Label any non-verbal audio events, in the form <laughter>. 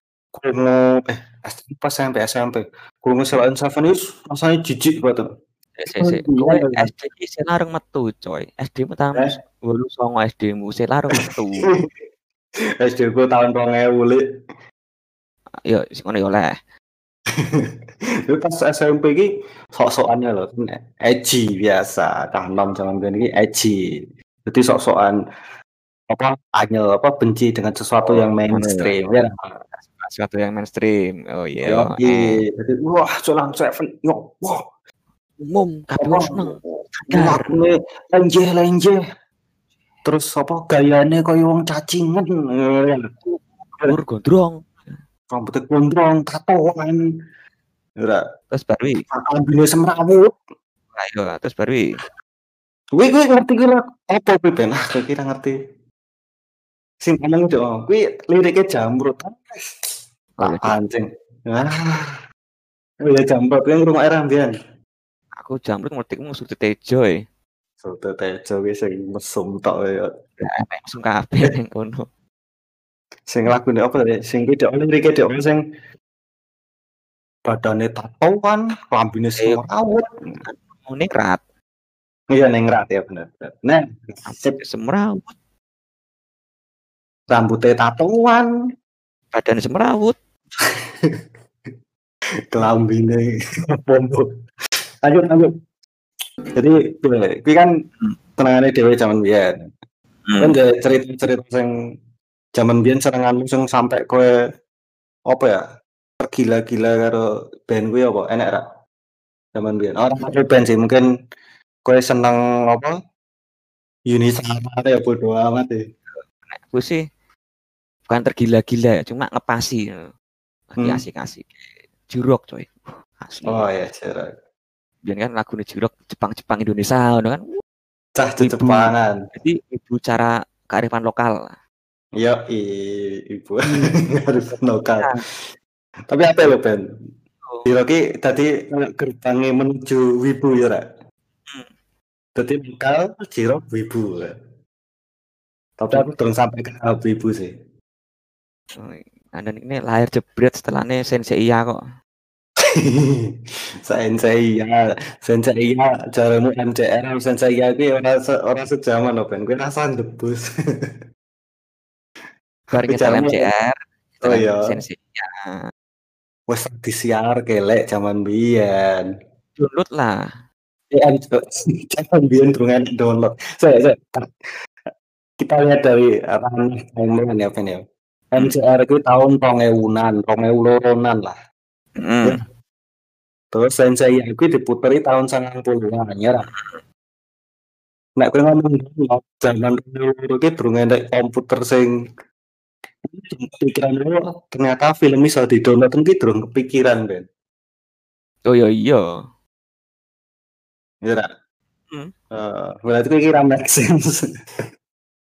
krungu eh SD pas sampai SMP. Krungu Selaun Seven itu rasanya jijik banget. Sik. Oh, Kowe iya. SD ki sing larung metu, coy. SD mu tahun Eh? 89 SD mu sing larung metu. <laughs> SD ku tahun 2000 lek. Yo sing ngono yo oleh. <laughs> Tapi pas SMP ki sok-sokannya loh, edgy biasa. Cah nom zaman iki edgy. Jadi sok-sokan apa anyel apa benci dengan sesuatu Oh, yang ya. mainstream ya. Sesuatu yang mainstream. Oh iya. Eh. Jadi wah Solang Seven yo wah Umum kabeh wong seneng. Wah, ini lenje lenje. Terus apa gayane kaya wong cacingan. Gur gondrong. Rambutnya gondrong, tatoan. Ora, Terus baru ambine semrawut. Ayo, terus baru wi. Kuwi kuwi ngerti kuwi apa kuwi Ben? Ah, kowe kira ngerti. Sing ngomong oh, kuwi liriknya jamrut. Iya. anjing. Ah. Ya jamrut kuwi ngrungok era mbiyen. Aku jamrut ngerti ku musuh Tejo e. Soto tejo kuwi sing mesum tok ya. Lah enek musuh kabeh ning kono. Sing lagune apa tadi? Sing kuwi dek liriknya dek sing badane tatoan, lambine Iya. semrawut. Mune rat. Iya neng rat ya bener. bener. Nah, sip Semrawut, rambutnya tatoan, badan semrawut. <laughs> kelambine <laughs> pombo. Lanjut lanjut. Jadi kuwi kan Hmm. tenangane dhewe zaman biyen. Kan gak cerita-cerita sing Zaman biyen senenganmu sing sampe kowe apa ya, tergila-gila karo band kuwi apa, enek ra? Zaman biyen, ora maksud band sih, mungkin kowe seneng apa, Yuni Shara ya bodo amat. Nek aku sih bukan tergila-gila ya, cuma ngepasi ngono. Lagi Hmm. asik-asik. Jurok coy. Asli. Oh ya, Jurok. Biyen kan lagune Jurok Jepang-Jepang Indonesia ngono kan. Cah. Jepangan. Jadi ibu cara kearifan lokal. Yoi, ibu <laughs> harus lokal. Nah, Tapi apa lho Ben? Oh. Diro ki tadi gerbangnya menuju wibu ya ra? Hmm. Dadi lokal Jiro wibu. ya. Tapi aku belum sampai ke wibu sih. dan ini lahir jebret setelahnya Sensei Iya kok. <laughs> Sensei ya, Sensei ya, jaramu MCR, Sensei ya ki ora se- ora sejaman lho Ben. Kowe rasa debus. Bar <laughs> nyetel MCR. Oh, iya. Sensei Iya. Wes disiar kelek zaman biyen. Download lah. Eh, <laughs> jangan biar durungan download. Saya, saya, kita lihat dari ranah timeline ya, Ben ya. MCR itu tahun rong ewunan, rong ewu loronan lah. Hmm. Terus Sensei itu diputeri tahun 90-an ya. Ra? Nek kowe ngomong download, zaman dulu iki durung enek komputer sing pikiran lu ternyata film iso di-download iki durung kepikiran, Ben. Oh iya iya. Ya ra? Hmm. Eh, berarti kowe kira make sense.